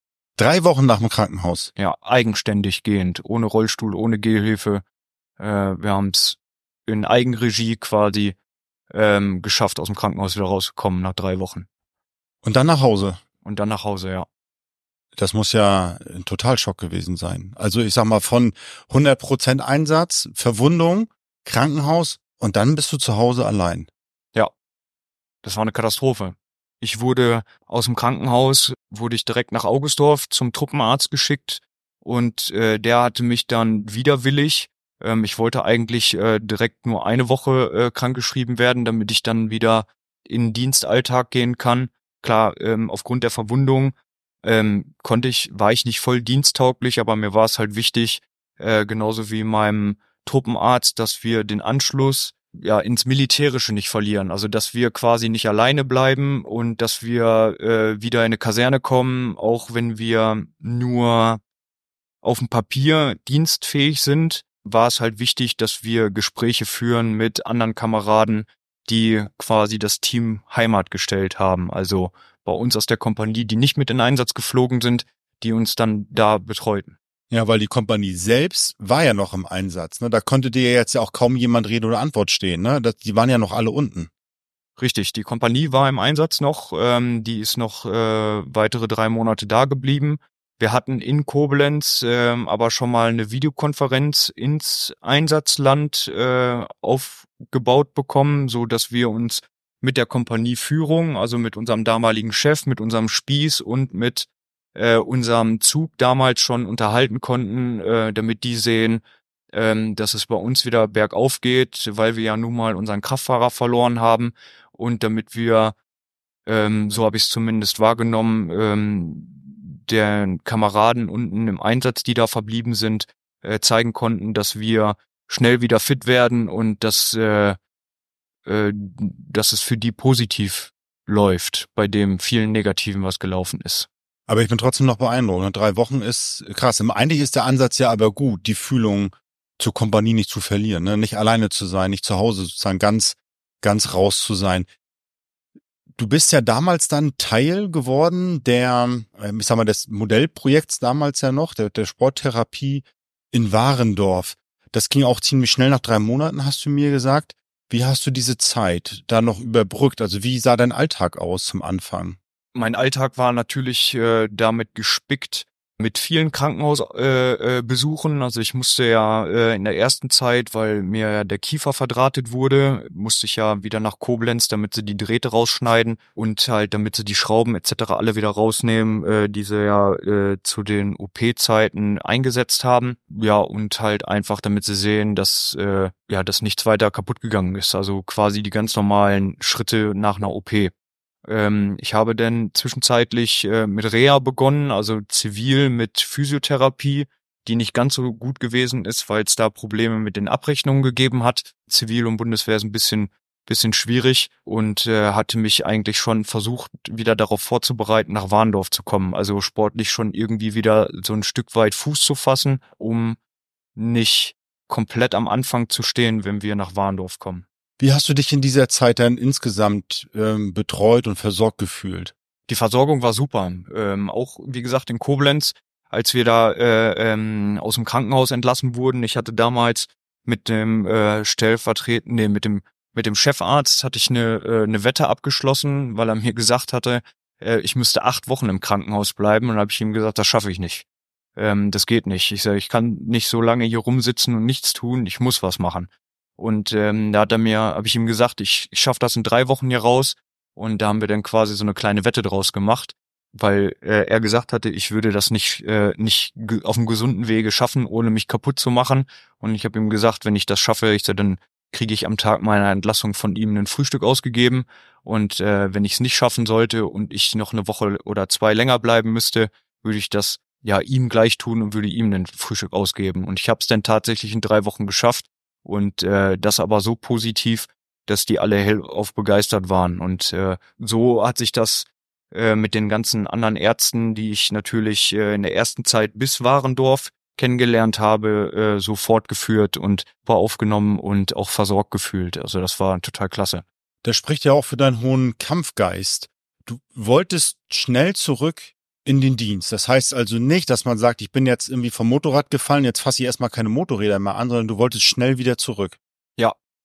Drei Wochen nach dem Krankenhaus? Ja, eigenständig gehend, ohne Rollstuhl, ohne Gehhilfe. Äh, wir haben es in Eigenregie quasi ähm, geschafft, aus dem Krankenhaus wieder rauszukommen nach drei Wochen. Und dann nach Hause. Und dann nach Hause, ja. Das muss ja ein Totalschock gewesen sein. Also ich sag mal von 100% Einsatz, Verwundung, Krankenhaus und dann bist du zu Hause allein. Ja. Das war eine Katastrophe. Ich wurde aus dem Krankenhaus, wurde ich direkt nach Augustorf zum Truppenarzt geschickt und äh, der hatte mich dann widerwillig, ähm, ich wollte eigentlich äh, direkt nur eine Woche äh, krankgeschrieben werden, damit ich dann wieder in den Dienstalltag gehen kann Klar, ähm, aufgrund der Verwundung ähm, konnte ich, war ich nicht voll diensttauglich, aber mir war es halt wichtig, äh, genauso wie meinem Truppenarzt, dass wir den Anschluss ja ins Militärische nicht verlieren. Also dass wir quasi nicht alleine bleiben und dass wir äh, wieder in eine Kaserne kommen, auch wenn wir nur auf dem Papier dienstfähig sind, war es halt wichtig, dass wir Gespräche führen mit anderen Kameraden, die quasi das Team Heimat gestellt haben. Also bei uns aus der Kompanie, die nicht mit in Einsatz geflogen sind, die uns dann da betreuten. Ja, weil die Kompanie selbst war ja noch im Einsatz. Ne? Da konnte dir jetzt ja auch kaum jemand Rede oder Antwort stehen. Ne? Das, die waren ja noch alle unten. Richtig, die Kompanie war im Einsatz noch. Ähm, die ist noch äh, weitere drei Monate da geblieben. Wir hatten in Koblenz ähm, aber schon mal eine Videokonferenz ins Einsatzland äh, aufgebaut bekommen, so dass wir uns mit der Kompanieführung, also mit unserem damaligen Chef, mit unserem Spieß und mit äh, unserem Zug damals schon unterhalten konnten, äh, damit die sehen, ähm, dass es bei uns wieder bergauf geht, weil wir ja nun mal unseren Kraftfahrer verloren haben und damit wir, ähm, so habe ich es zumindest wahrgenommen, ähm, der Kameraden unten im Einsatz, die da verblieben sind, äh, zeigen konnten, dass wir schnell wieder fit werden und dass äh, äh, dass es für die positiv läuft, bei dem vielen Negativen, was gelaufen ist. Aber ich bin trotzdem noch beeindruckt. Drei Wochen ist krass. Eigentlich ist der Ansatz ja aber gut, die Fühlung zur Kompanie nicht zu verlieren, ne? nicht alleine zu sein, nicht zu Hause sozusagen ganz, ganz raus zu sein. Du bist ja damals dann Teil geworden der, ähm, ich sag mal, des Modellprojekts damals ja noch, der, der Sporttherapie in Warendorf. Das ging auch ziemlich schnell nach drei Monaten, hast du mir gesagt. Wie hast du diese Zeit da noch überbrückt? Also wie sah dein Alltag aus zum Anfang? Mein Alltag war natürlich äh, damit gespickt, mit vielen Krankenhausbesuchen. Äh, also ich musste ja äh, in der ersten Zeit, weil mir der Kiefer verdrahtet wurde, musste ich ja wieder nach Koblenz, damit sie die Drähte rausschneiden und halt damit sie die Schrauben etc. alle wieder rausnehmen, äh, die sie ja äh, zu den OP-Zeiten eingesetzt haben. Ja, und halt einfach, damit sie sehen, dass äh, ja, dass nichts weiter kaputt gegangen ist. Also quasi die ganz normalen Schritte nach einer OP. Ähm, ich habe dann zwischenzeitlich äh, mit Reha begonnen, also zivil mit Physiotherapie, die nicht ganz so gut gewesen ist, weil es da Probleme mit den Abrechnungen gegeben hat. Zivil und Bundeswehr ist ein bisschen bisschen schwierig und äh, hatte mich eigentlich schon versucht, wieder darauf vorzubereiten, nach Warndorf zu kommen. Also sportlich schon irgendwie wieder so ein Stück weit Fuß zu fassen, um nicht komplett am Anfang zu stehen, wenn wir nach Warndorf kommen. Wie hast du dich in dieser Zeit dann insgesamt ähm, betreut und versorgt gefühlt? Die Versorgung war super. Ähm, auch, wie gesagt, in Koblenz, als wir da äh, ähm, aus dem Krankenhaus entlassen wurden. Ich hatte damals mit dem äh, stellvertretenden, nee, mit dem mit dem Chefarzt hatte ich eine, äh, eine Wette abgeschlossen, weil er mir gesagt hatte, äh, ich müsste acht Wochen im Krankenhaus bleiben. Und habe ich ihm gesagt, das schaffe ich nicht. Ähm, das geht nicht. Ich sage, ich kann nicht so lange hier rumsitzen und nichts tun. Ich muss was machen. Und ähm, da hat er mir, habe ich ihm gesagt, ich, ich schaffe das in drei Wochen hier raus. Und da haben wir dann quasi so eine kleine Wette draus gemacht, weil äh, er gesagt hatte, ich würde das nicht äh, nicht auf einem gesunden Wege schaffen, ohne mich kaputt zu machen. Und ich habe ihm gesagt, wenn ich das schaffe, ich so, dann kriege ich am Tag meiner Entlassung von ihm ein Frühstück ausgegeben. Und äh, wenn ich es nicht schaffen sollte und ich noch eine Woche oder zwei länger bleiben müsste, würde ich das ja ihm gleich tun und würde ihm ein Frühstück ausgeben. Und ich habe es dann tatsächlich in drei Wochen geschafft und äh, das aber so positiv, dass die alle hellauf begeistert waren. Und äh, so hat sich das äh, mit den ganzen anderen Ärzten, die ich natürlich äh, in der ersten Zeit bis Warendorf kennengelernt habe, äh, so fortgeführt und war aufgenommen und auch versorgt gefühlt. Also das war total klasse. Das spricht ja auch für deinen hohen Kampfgeist. Du wolltest schnell zurück in den Dienst. Das heißt also nicht, dass man sagt, ich bin jetzt irgendwie vom Motorrad gefallen, jetzt fasse ich erstmal keine Motorräder mehr an, sondern du wolltest schnell wieder zurück. Ja.